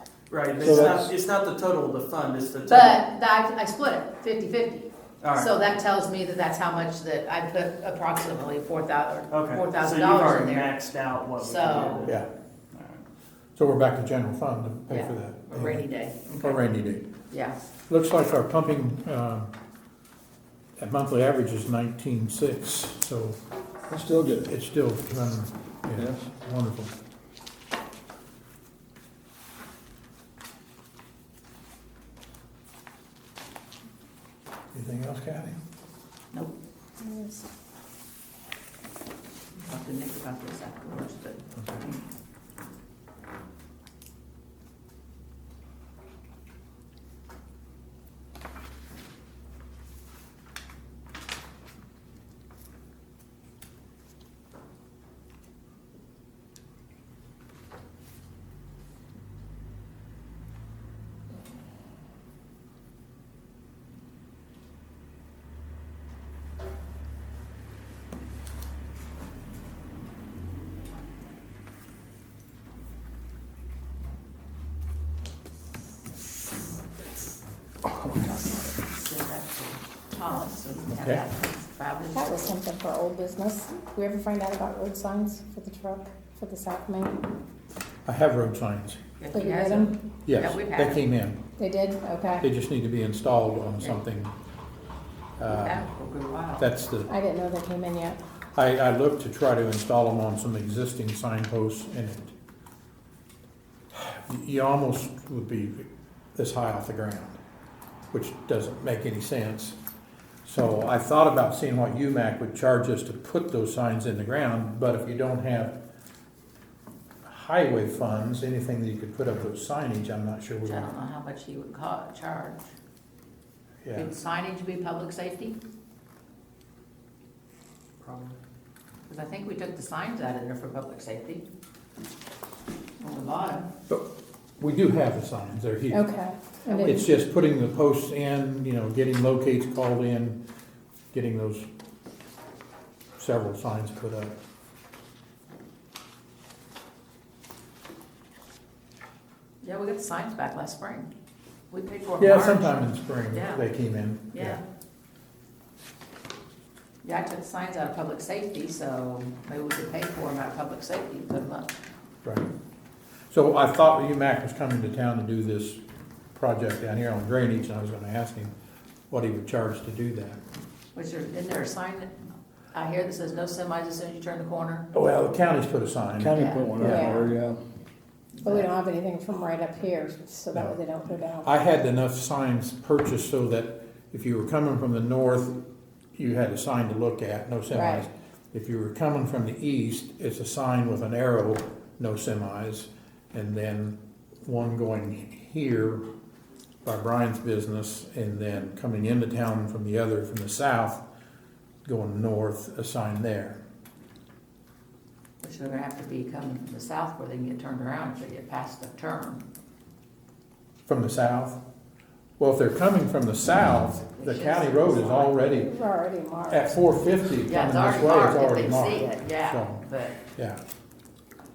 Right, but So it's that's- not, it's not the total of the fund, it's the total. But that, I split it fifty-fifty. All right, So that tells me that that's how much that I put approximately four thousand, okay. four thousand So you've dollars in already there. maxed out what we So- can do. Yeah, All right. so we're back to general fund to pay Yeah, for that. A rainy day, For rainy day. yeah. Looks like our pumping, um, that monthly average is nineteen-six, so That's still good. it's still running, yeah, Yes. wonderful. Anything else, Kathy? Nope. I'll have to think about this afterwards, but Okay. send that to Tom, so we can have Okay. that filed. That was something for old business. We ever find out about road signs for the truck, for the South Main? I have road signs, If Did he you get has them? them, yes, Yeah, we've had they them. came in, They did? Okay. they just need to be installed on Yeah. something. Uh, that will be wild. That's the, I didn't know they came in yet. I, I looked to try to install them on some existing signposts and it, you almost would be this high off the ground, which doesn't make any sense. So I thought about seeing what UMAC would charge us to put those signs in the ground, but if you don't have highway funds, anything that you could put up with signage, I'm not sure we Which I want. don't know how much he would ca- charge. Yeah, Would signage be public safety? Probably. Because I think we took the signs out of there for public safety. On the bottom. but we do have the signs, they're here. Okay. I didn't- It's just putting the posts in, you know, getting locates called in, getting those several signs put up. Yeah, we got the signs back last spring. We paid for it. in Yeah, March. sometime in spring, Yeah. they came in. Yeah. Yeah, I took the signs out of public safety, so maybe we could pay for them out of public safety, put them up. Right. So I thought UMAC was coming to town to do this project down here on drainage, and I was gonna ask him what he would charge to do that. Which there, isn't there a sign that, I hear that says no semis as soon as you turn the corner? Well, the county's put a sign. County put one out Yeah. there, yeah. But we don't have anything from right up here, so that way No. they don't go down. I had enough signs purchased so that if you were coming from the north, you had a sign to look at, no semis. Right. If you were coming from the east, it's a sign with an arrow, no semis, and then one going here by Brian's business, and then coming into town from the other, from the south, going north, a sign there. Which they're gonna have to be coming from the south where they can get turned around if they get past the turn. From the south? Well, if they're coming from the south, the county road is already, We're already marked. at four fifty coming this way, Yeah, it's it's already already marked. marked, if they see it, yeah, So- but. Yeah.